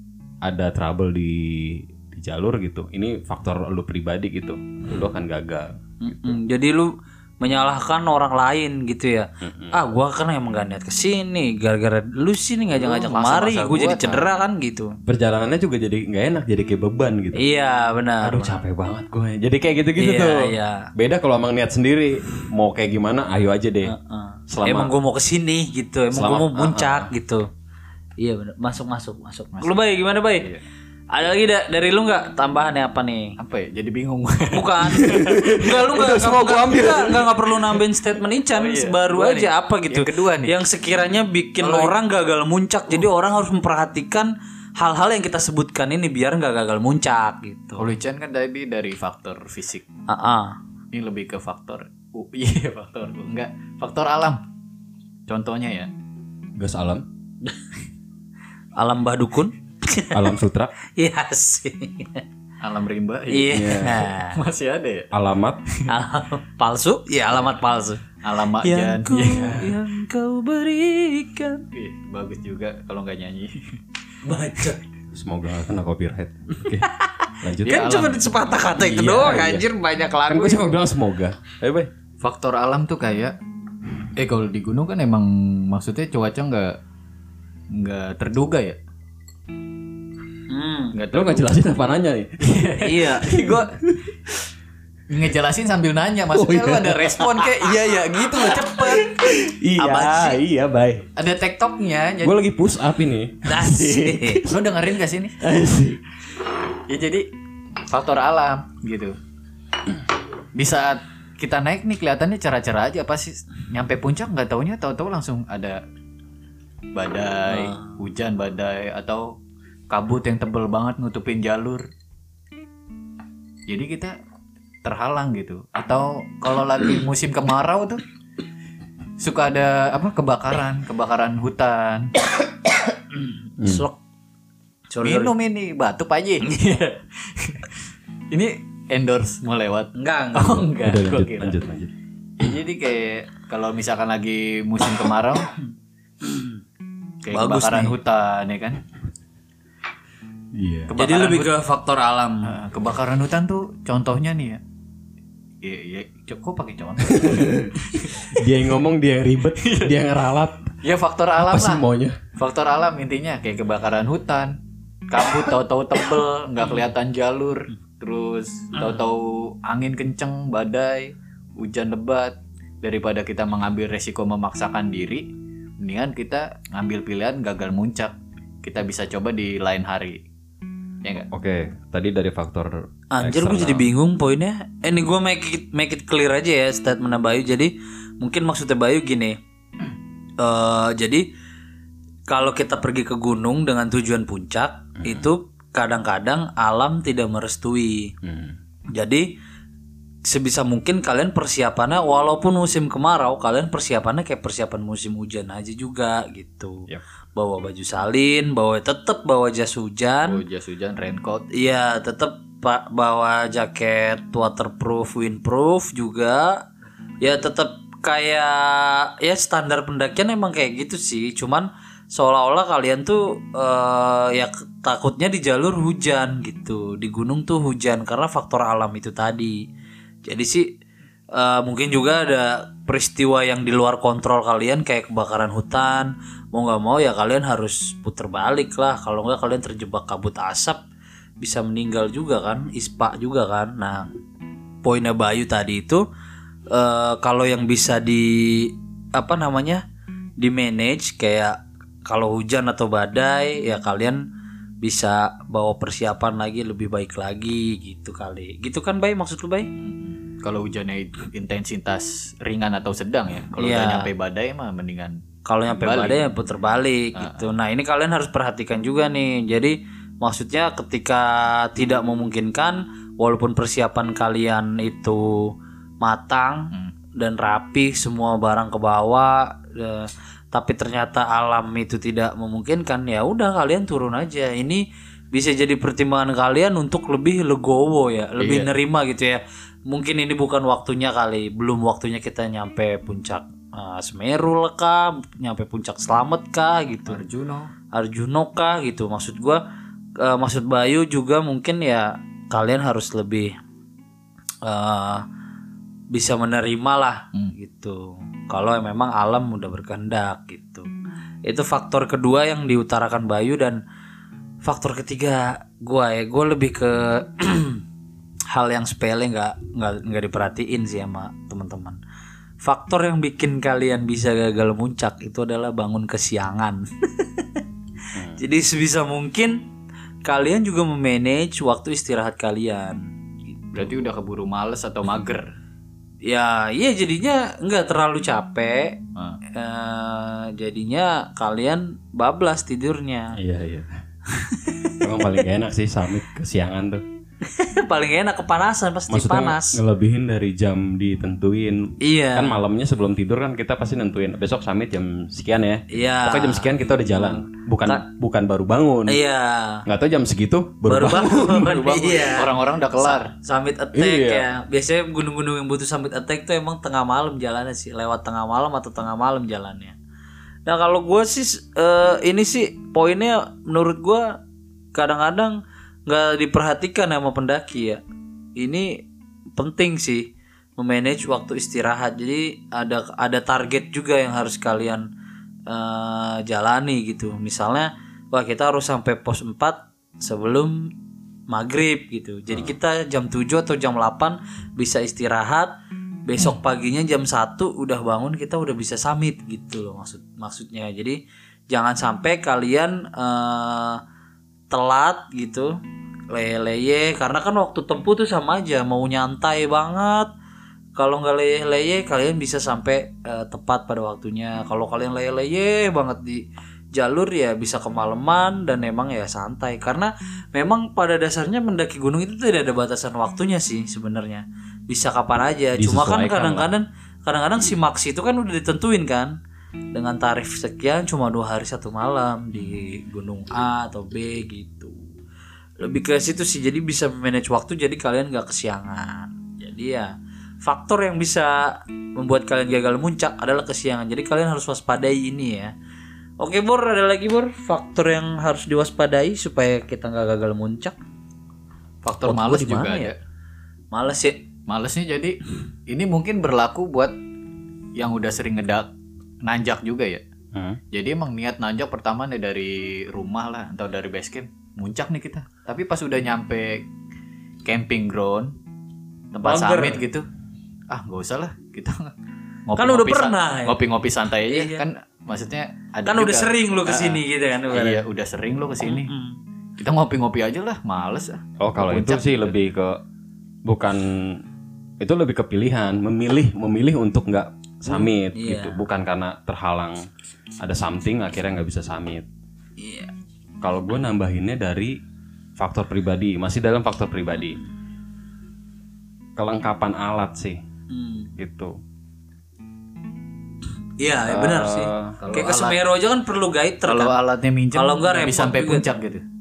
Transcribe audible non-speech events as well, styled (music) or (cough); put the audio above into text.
ada trouble di di jalur gitu. Ini faktor lu pribadi gitu. Lu akan gagal. Mm-mm. Jadi lu menyalahkan orang lain gitu ya. Ah, gua kan emang gak niat kesini, gara-gara lu sih nih ngajak-ngajak kemari, gua jadi cedera kan gitu. Perjalanannya juga jadi nggak enak, jadi kayak beban gitu. Iya, benar. Aduh capek banget gue. Jadi kayak gitu-gitu Iya, tuh. iya. Beda kalau emang niat sendiri, mau kayak gimana, ayo aja deh. Heeh. Selama- Ah. Emang gua mau kesini gitu, emang gua Selama- mau puncak gitu. Iya benar. Masuk masuk masuk. Lu baik gimana baik? Ada lagi da- dari lu nggak tambahan apa nih? Apa ya? Jadi bingung. (laughs) Bukan. Enggak lu enggak semua gua ambil. Enggak enggak perlu nambahin statement Oh, Ican baru aja apa gitu. iya. Yang kedua nih. Oh. Yang sekiranya bikin orang gagal muncak. Jadi orang harus memperhatikan hal-hal yang kita sebutkan ini biar nggak gagal muncak gitu. Kalau Ican kan tadi dari faktor fisik. Ah, ah. Ini lebih ke faktor. Uh, (laughs) iya, faktor. Enggak, faktor alam. Contohnya ya. Gas alam, Alam Mbah Dukun. (laughs) alam sutra, Iya sih. Alam rimba. ya. Iya. Masih ada ya? alamat, Alam palsu? Iya, alamat palsu. Alam Yang Jan. ku, Iya. yang kau berikan. Ih, bagus juga kalau nggak nyanyi. (laughs) Baca. semoga gak kena copyright. Oke. Lanjut. Kan Iya, cuma sepatah kata itu doang anjir banyak lagu. Kan gue cuma bilang semoga. Ayo, Bay. Faktor alam tuh kayak eh kalau di gunung kan emang maksudnya cuaca nggak nggak terduga ya. Hmm. Nggak Lu gak jelasin apa nanya nih. Iya. gue ngejelasin sambil nanya maksudnya lu ada respon kayak iya ya gitu loh cepet Apaan sih? (laughs) iya, Bay. ada tektoknya jadi Gue lagi push up ini. Asik. lu dengerin gak sih nih ya jadi faktor alam gitu di saat kita naik nih kelihatannya cerah-cerah aja pasti nyampe puncak nggak taunya tahu-tahu langsung ada badai hujan badai atau kabut yang tebel banget nutupin jalur jadi kita terhalang gitu atau kalau lagi musim kemarau tuh suka ada apa kebakaran kebakaran hutan Slok. Sorry, Minum ini batuk aja. (laughs) Iya. ini endorse mau lewat. Enggak, enggak. Oh enggak. Udah gua lanjut, kira. lanjut, lanjut. Jadi kayak kalau misalkan lagi musim kemarau kayak Bagus kebakaran nih. hutan ya kan. Iya. Kebakaran Jadi lebih ke faktor alam. Nah, kebakaran hutan tuh contohnya nih ya. Iya, iya, Co- kok pakai contoh. Dia yang ngomong, dia yang ribet, (laughs) dia yang ngeralat. (laughs) ya faktor alam Apa sih lah. maunya? Faktor alam intinya kayak kebakaran hutan, kabut tahu-tahu tebel, nggak kelihatan jalur, terus tahu-tahu angin kenceng, badai, hujan lebat. Daripada kita mengambil resiko memaksakan diri, mendingan kita ngambil pilihan gagal muncak. Kita bisa coba di lain hari. Ya enggak? Oke, tadi dari faktor Anjir gue jadi eksternal. bingung poinnya. Eh, Ini gue make it, make it clear aja ya statement Bayu. Jadi mungkin maksudnya Bayu gini. (clears throat) eh jadi kalau kita pergi ke gunung dengan tujuan puncak itu kadang-kadang alam tidak merestui. Hmm. Jadi sebisa mungkin kalian persiapannya walaupun musim kemarau kalian persiapannya kayak persiapan musim hujan aja juga gitu. Yap. Bawa baju salin, bawa tetap bawa jas hujan. Oh, jas hujan, raincoat. Iya, tetap Pak bawa jaket waterproof, windproof juga. Ya tetap kayak ya standar pendakian emang kayak gitu sih. Cuman seolah-olah kalian tuh eh, ya ke- takutnya di jalur hujan gitu. Di gunung tuh hujan karena faktor alam itu tadi. Jadi sih eh, mungkin juga ada peristiwa yang di luar kontrol kalian kayak kebakaran hutan. Mau nggak mau ya kalian harus puter balik lah. Kalau nggak kalian terjebak kabut asap bisa meninggal juga kan, ispa juga kan. Nah, poinnya Bayu tadi itu eh, kalau yang bisa di apa namanya di manage kayak kalau hujan atau badai ya kalian bisa bawa persiapan lagi lebih baik lagi gitu kali. Gitu kan Bay maksud lu Bay? Kalau hujannya it- intensitas ringan atau sedang ya. Kalau udah Iya. nyampe badai mah mendingan kalau nyampe Balik. badai ya puter balik gitu. Nah, ini kalian harus perhatikan juga nih. Jadi maksudnya ketika tidak memungkinkan walaupun persiapan kalian itu matang Hmm. dan rapi semua barang ke bawah eh, tapi ternyata alam itu tidak memungkinkan ya udah kalian turun aja. Ini bisa jadi pertimbangan kalian untuk lebih legowo ya, lebih nerima gitu ya. Mungkin ini bukan waktunya kali, belum waktunya kita nyampe puncak eh, Semeru lah kah, nyampe puncak Slamet kah gitu. Arjuno. Arjuno kah gitu. Maksud gua eh, maksud Bayu juga mungkin ya kalian harus lebih eh bisa menerima lah Hmm. gitu. Kalau memang alam udah berkehendak gitu. Itu faktor kedua yang diutarakan Bayu dan faktor ketiga gua ya gue lebih ke (clears throat) hal yang sepele nggak nggak nggak diperhatiin sih sama teman-teman faktor yang bikin kalian bisa gagal muncak itu adalah bangun kesiangan (laughs) Hmm. jadi sebisa mungkin kalian juga memanage waktu istirahat kalian. Berarti udah keburu males atau mager. Ya, iya jadinya nggak terlalu capek. Hmm. Ah. eh, jadinya kalian bablas tidurnya. Iya, iya. (laughs) Emang paling gak enak sih summit kesiangan tuh. (laughs) Paling enak kepanasan pasti Maksudnya panas. ngelebihin dari jam ditentuin. Iya. Kan malamnya sebelum tidur kan kita pasti nentuin besok summit jam sekian ya. Iya. Pokoknya jam sekian kita udah jalan. Bukan bukan baru bangun. Iya. Nggak tahu jam segitu (laughs) baru, Baru bangun. bangun. Baru bangun. Iya. Orang-orang udah kelar. Summit attack ya. Biasanya gunung-gunung yang butuh summit attack tuh emang tengah malam jalannya sih, lewat tengah malam atau tengah malam jalannya. Nah kalau gue sih eh, ini sih poinnya menurut gue kadang-kadang nggak diperhatikan sama pendaki ya. Ini penting sih memanage waktu istirahat. Jadi ada ada target juga yang harus kalian eh, jalani gitu. Misalnya wah kita harus sampai pos 4 sebelum maghrib gitu. Jadi kita jam 7 atau jam 8 bisa istirahat. Besok paginya jam 1 udah bangun kita udah bisa summit gitu loh maksud maksudnya. Jadi jangan sampai kalian eh, telat gitu leye-leye karena kan waktu tempuh tuh sama aja mau nyantai banget kalau nggak leye-leye kalian bisa sampai eh, tepat pada waktunya kalau kalian leye-leye banget di jalur ya bisa kemalaman dan emang ya santai karena memang pada dasarnya mendaki gunung itu tidak ada batasan waktunya sih sebenarnya bisa kapan aja cuma kan Disesuaikan lah. kadang-kadang kadang-kadang si maksi itu kan udah ditentuin kan dengan tarif sekian cuma dua hari satu malam di gunung A atau B gitu lebih ke situ sih jadi bisa manage waktu jadi kalian nggak kesiangan jadi ya faktor yang bisa membuat kalian gagal muncak adalah kesiangan jadi kalian harus waspadai ini ya oke bor ada lagi bor faktor yang harus diwaspadai supaya kita nggak gagal muncak Buat faktor gua males di mana juga ya? ada males ya malesnya jadi ini mungkin berlaku buat yang udah sering ngedak nanjak juga ya Hmm. jadi emang niat nanjak pertama nih dari rumah lah atau dari base camp muncak nih kita tapi pas udah nyampe camping ground tempat Bangger. summit gitu ah nggak usah lah kita ngopi Kan udah pernah ya. ngopi-ngopi santai aja Iya. kan maksudnya ada kan udah juga- sering lu kesini gitu kan Ah, ibarat. iya udah sering lo kesini Mm. kita ngopi-ngopi aja lah males ah Oh kalau itu Puncak sih lebih ke bukan itu lebih kepilihan memilih memilih untuk nggak summit Iya. gitu bukan karena terhalang ada something akhirnya nggak bisa summit. Iya. Kalau gue nambahinnya dari faktor pribadi masih dalam faktor pribadi kelengkapan alat sih Mm. gitu. Iya, ya benar sih. Eh, kalau Kayak ke alat- Semeru aja kan perlu guide kalau alatnya minjem Kalau nggak nggak bisa repot sampai juga. puncak gitu